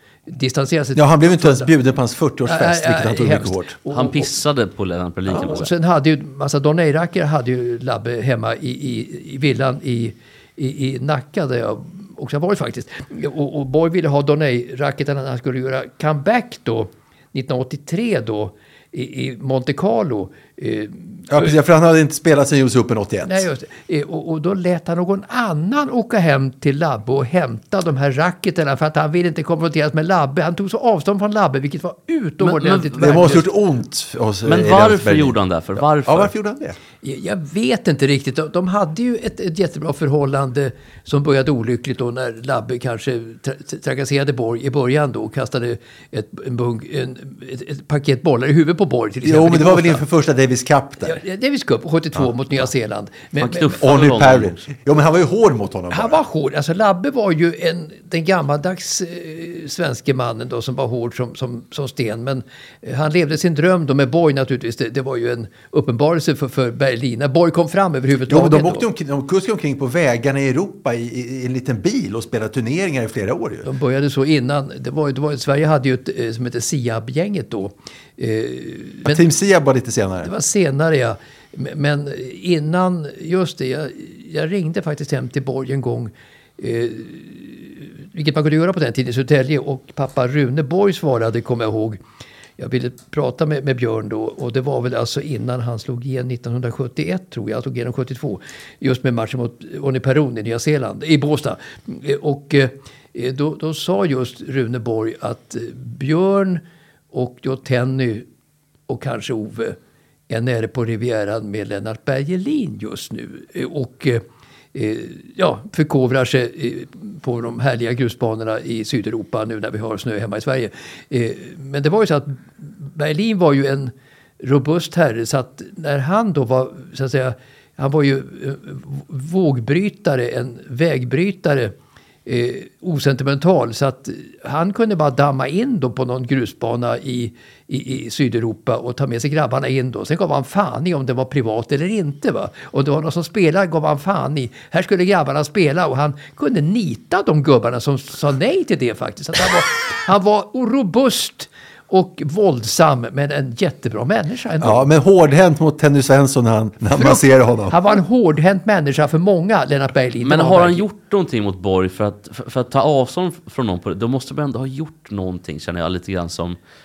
Distanserade sig. Ja, han blev inte ens bjuden på hans 40-årsfest, Nej, vilket han tog mycket hårt. Och- Han pissade på Lennart Berlin och säga. sen hade ju massa Don Eiraker hade ju Labbe hemma i, i, i villan i, i, i Nacka där jag också har varit faktiskt. Och, och Borg ville ha Don Eiraker när han skulle göra comeback då 1983 då i, i Monte Carlo. Eh, Ja, precis, för han hade inte spelat sen US Open 81. Nej, just det. Eh, Och, och då lät han någon annan åka hem till Labbe och hämta de här racketerna för att han ville inte konfronteras med Labbe. Han tog så avstånd från Labbe, vilket var utomordentligt Men- det måste ha gjort ont hos eh, Men varför gjorde han det? För varför? Ja, varför gjorde han det? Jag jag vet inte riktigt. De, de hade ju ett, ett jättebra förhållande som började olyckligt då när Labbe kanske tra trakasserade Borg i början då och kastade ett, en bunk, en, ett, ett paket bollar i huvudet på Borg till exempel. Jo, men det var väl inför första Davis Cup där. Ja, Davis Cup 72 mot Nya Zeeland. Men, Han men, knuffade Orny. Perry. Jo, men han var ju hård mot honom. han bara. var hård. Alltså Labbe var ju en, den gammaldags eh, svenske mannen då som var hård som, som, som sten. Men eh, han levde sin dröm då med Borg naturligtvis. Det, det var ju en uppenbarelse för, för Berlin. När Borg kom fram Jo, överhuvudtaget. men de, åkte omkring, de kuskade omkring på vägarna i Europa i, i, i en liten bil och spelade turneringar i flera år. Ju. De började så innan. Det var, det var, Sverige hade ju ett eh, som hette Siab-gänget då. Eh, men Team Siab var lite senare var senare ja. Men- innan, just det, jag, jag ringde faktiskt hem till Borg en gång. Eh, vilket man kunde göra på den tiden i Södertälje. Och pappa Rune Borg svarade, kommer jag ihåg. Jag ville prata med, med Björn då och det var väl alltså innan han slog igen 1971 tror jag. Han slog igenom 72. Just med matchen mot Onni Peron i Nya Zeeland, i Båstad. Eh, och eh, då, då sa just Rune Borg att eh, Björn och då Tenny och kanske Ove är nere på Rivieran med Lennart Bergelin just nu. Eh, och eh, eh, ja, förkovrar sig eh, på de härliga grusbanorna i Sydeuropa nu när vi har snö hemma i Sverige. Eh, Men det var ju så att Berlin var ju en robust herre så att när han då var så att säga han var ju vågbrytare, en vägbrytare eh, osentimental. Så att han kunde bara damma in då på någon grusbana i, i, i Sydeuropa och ta med sig grabbarna in då. Sen gav han fan i om det var privat eller inte. Va? Och det var någon som spelade gav han fan i. Här skulle grabbarna spela och han kunde nita de gubbarna som sa nej till det faktiskt. Att han, var, han var robust och våldsam men en jättebra människa ändå. Ja, men hårdhänt mot Tenny Svensson när han, när han Frukt- masserade honom. Han var en hårdhänt människa för många, Lennart Berglin. Men har han gjort någonting mot Borg för att, för, för att ta avstånd från någon på det? Då måste man ändå ha gjort någonting känner jag lite grann som...